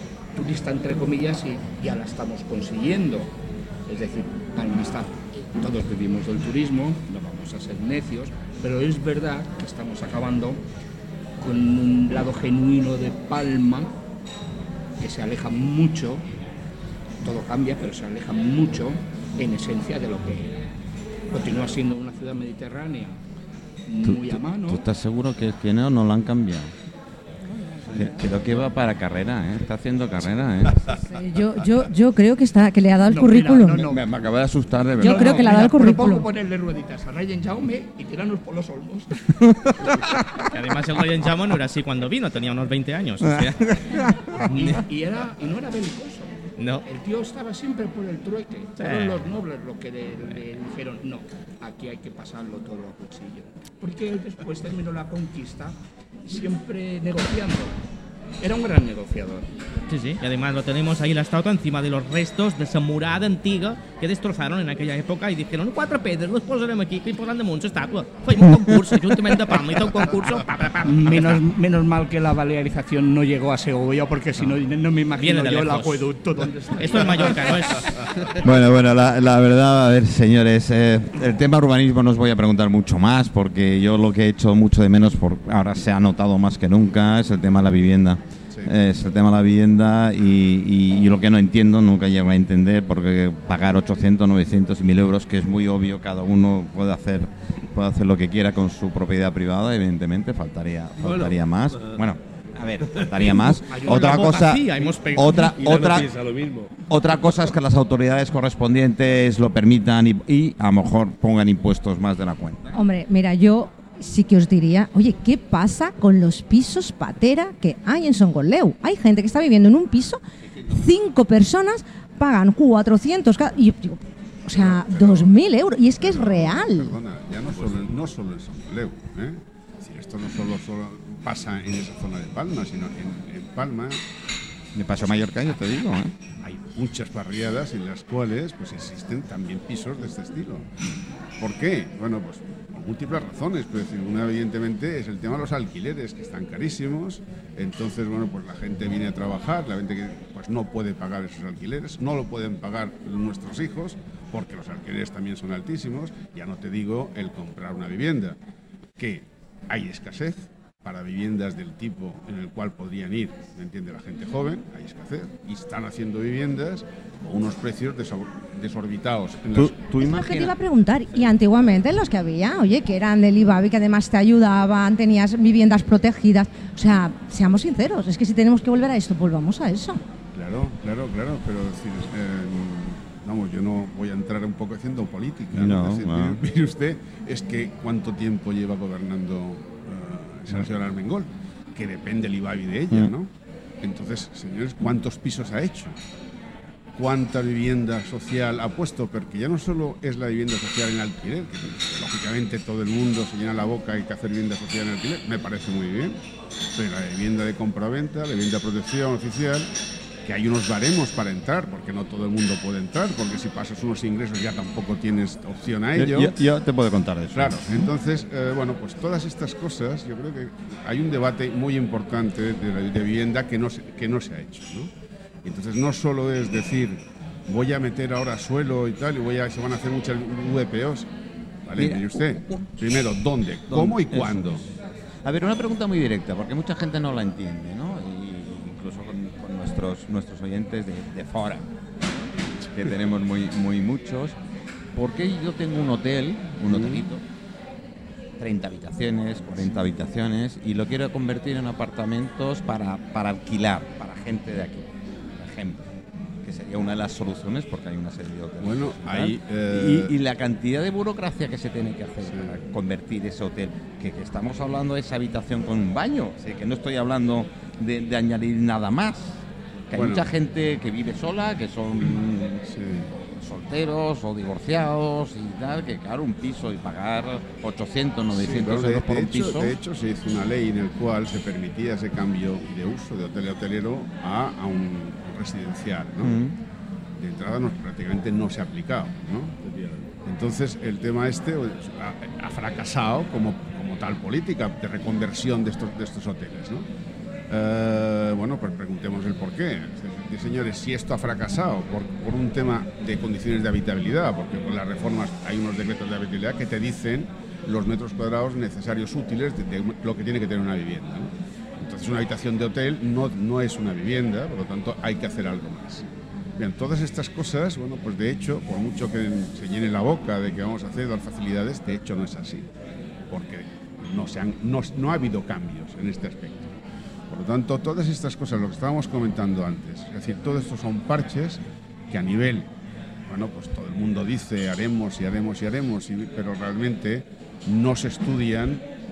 turista, entre comillas, y ya la estamos consiguiendo? Es decir, Palma está, todos vivimos del turismo, no vamos a ser necios, pero es verdad que estamos acabando con un lado genuino de Palma que se aleja mucho, todo cambia, pero se aleja mucho en esencia de lo que. Continúa siendo una ciudad mediterránea muy a mano. ¿Tú estás seguro que, que no, no lo han cambiado? Que- Creo que va para carrera, ¿eh? Está haciendo carrera, ¿eh? Yo, yo, yo creo que está que le ha dado el No, mira, currículum. no, no. Me, me acabo de asustar, de verdad. Yo creo que le ha dado el Propongo currículum. ponerle rueditas a Ryan Jaume y tirarnos por los olmos. Y además el Ryan Jamo no era así cuando vino, tenía unos 20 años. o sea, y, y era, y no era belicoso. No. El tío estaba siempre por el trueque. Fueron los nobles los que le, le dijeron, no, aquí hay que pasarlo todo a cuchillo. Porque él después terminó la conquista siempre negociando. Era un gran negociador. Sí, sí. Y además lo tenemos ahí la estatua encima de los restos de esa murada antiga que destrozaron en aquella època i dijeron quatre pedres, les posarem aquí que hi posaran damunt l'estàtua. Feim un concurs, Ajuntament de Palma, té un concurso. Pa, pa, pa, Menos, menos mal que la balearización no llegó a Segovia porque si no, no me imagino yo el acueducto donde está. Esto es Mallorca, ¿no es? Bueno, bueno, la, la verdad, a ver, señores, eh, el tema urbanismo no os voy a preguntar mucho más, porque yo lo que he hecho mucho de menos, por ahora se ha notado más que nunca, es el tema de la vivienda. Es el tema de la vivienda y, y- y lo que no entiendo, nunca llego a entender, porque pagar 800, 900 y 1000 euros, que es muy obvio, cada uno puede hacer, puede hacer lo que quiera con su propiedad privada, evidentemente, faltaría, faltaría más. Bueno, a ver, faltaría más. Otra cosa, pegado. otra, otra, piensa lo mismo. otra cosa es que las autoridades correspondientes lo permitan y, y a lo mejor pongan impuestos más de la cuenta. Hombre, mira, yo sí que os diría, oye, ¿qué pasa con los pisos patera que hay en Songoleu? Hay gente que está viviendo en un piso, cinco personas pagan 400 cada, y yo digo, o sea, 2.000 euros. Y es que es real. Perdona, ya no solo, no solo en San Leu, ¿eh? Esto no solo, solo pasa en esa zona de Palma, sino en, en Palma Me pasó Mallorca, yo te digo. ¿eh? hay muchas barriadas en las cuales pues existen también pisos de este estilo. ¿Por qué? Bueno, pues múltiples razones, pero una evidentemente es el tema de los alquileres que están carísimos, entonces bueno, pues la gente viene a trabajar, la gente que pues no puede pagar esos alquileres, no lo pueden pagar nuestros hijos porque los alquileres también son altísimos, ya no te digo el comprar una vivienda, que hay escasez para viviendas del tipo en el cual podrían ir, ¿me entiende? La gente joven, hay escasez, y están haciendo viviendas con unos precios desor- desorbitados. En Tú, las- tú Es lo que te iba a preguntar. Y antiguamente los que había, oye, que eran del IBABI, que además te ayudaban, tenías viviendas protegidas. O sea, seamos sinceros, es que si tenemos que volver a esto, volvamos a eso. Claro, claro, claro, pero decir, eh, vamos, yo no voy a entrar un poco haciendo política. No, Es decir, no. mire- mire usted, es que cuánto tiempo lleva gobernando señora Armengol, que depende el IBABI de ella, Mm. ¿no? Entonces, señores, ¿cuántos pisos ha hecho? ¿Cuánta vivienda social ha puesto? Porque ya no solo es la vivienda social en alquiler, que lógicamente todo el mundo se llena la boca, hay que hacer vivienda social en alquiler, me parece muy bien, pero la vivienda de compraventa, la vivienda de protección oficial, que hay unos baremos para entrar, porque no todo el mundo puede entrar, porque si pasas unos ingresos ya tampoco tienes opción a ello. yo, yo te puedo contar de eso. Claro, entonces, eh, bueno, pues todas estas cosas, yo creo que hay un debate muy importante de, de vivienda que no, se, que no se ha hecho. ¿no? Entonces, no solo es decir, voy a meter ahora suelo y tal, y voy a, se van a hacer muchas VPOs. ¿Vale? Mira, Mire usted, primero, ¿dónde? ¿Cómo y Eso cuándo? es. A ver, una pregunta muy directa, porque mucha gente no la entiende, nuestros, nuestros oyentes de, de fora, que tenemos muy, muy muchos. ¿Por qué yo tengo un hotel, un hotelito, 30 habitaciones, 40 habitaciones, y lo quiero convertir en apartamentos para, para alquilar, para gente de aquí, por ejemplo? Que sería una de las soluciones porque hay una serie de hoteles. Bueno, ahí, eh, y, y la cantidad de burocracia que se tiene que hacer para convertir ese hotel, que, que estamos hablando de esa habitación con un baño, o sea, que no estoy hablando de, de añadir nada más. Que hay mucha gente que vive sola, que son Sí. solteros o divorciados y tal, que claro, un piso y pagar 800, 900 Sí, pero de, euros por de un hecho, piso. de hecho, se hizo una ley en el cual se permitía ese cambio de uso de hotel y hotelero a, a un residencial. ¿no? Mm. De entrada no, prácticamente no se ha aplicado. ¿no? Entonces, el tema este ha, ha fracasado como, como tal política de reconversión de estos, de estos hoteles. ¿no? Eh, bueno, pues preguntemos el por qué. Decir, Señores, si esto ha fracasado por, un tema de condiciones de habitabilidad, porque con las reformas hay unos decretos de habitabilidad que te dicen los metros cuadrados necesarios útiles de, lo que tiene que tener una vivienda. Entonces, una habitación de hotel no, no es una vivienda, por lo tanto, hay que hacer algo más. Bien, todas estas cosas, bueno, pues de hecho, por mucho que se llene la boca de que vamos a hacer las facilidades, de hecho no es así, porque no, se han, no, no ha habido cambios en este aspecto. Por lo tanto, todas estas cosas, lo que estábamos comentando antes, es decir, todo esto son parches que a nivel, bueno, pues todo el mundo dice haremos y haremos y haremos, pero realmente no se estudian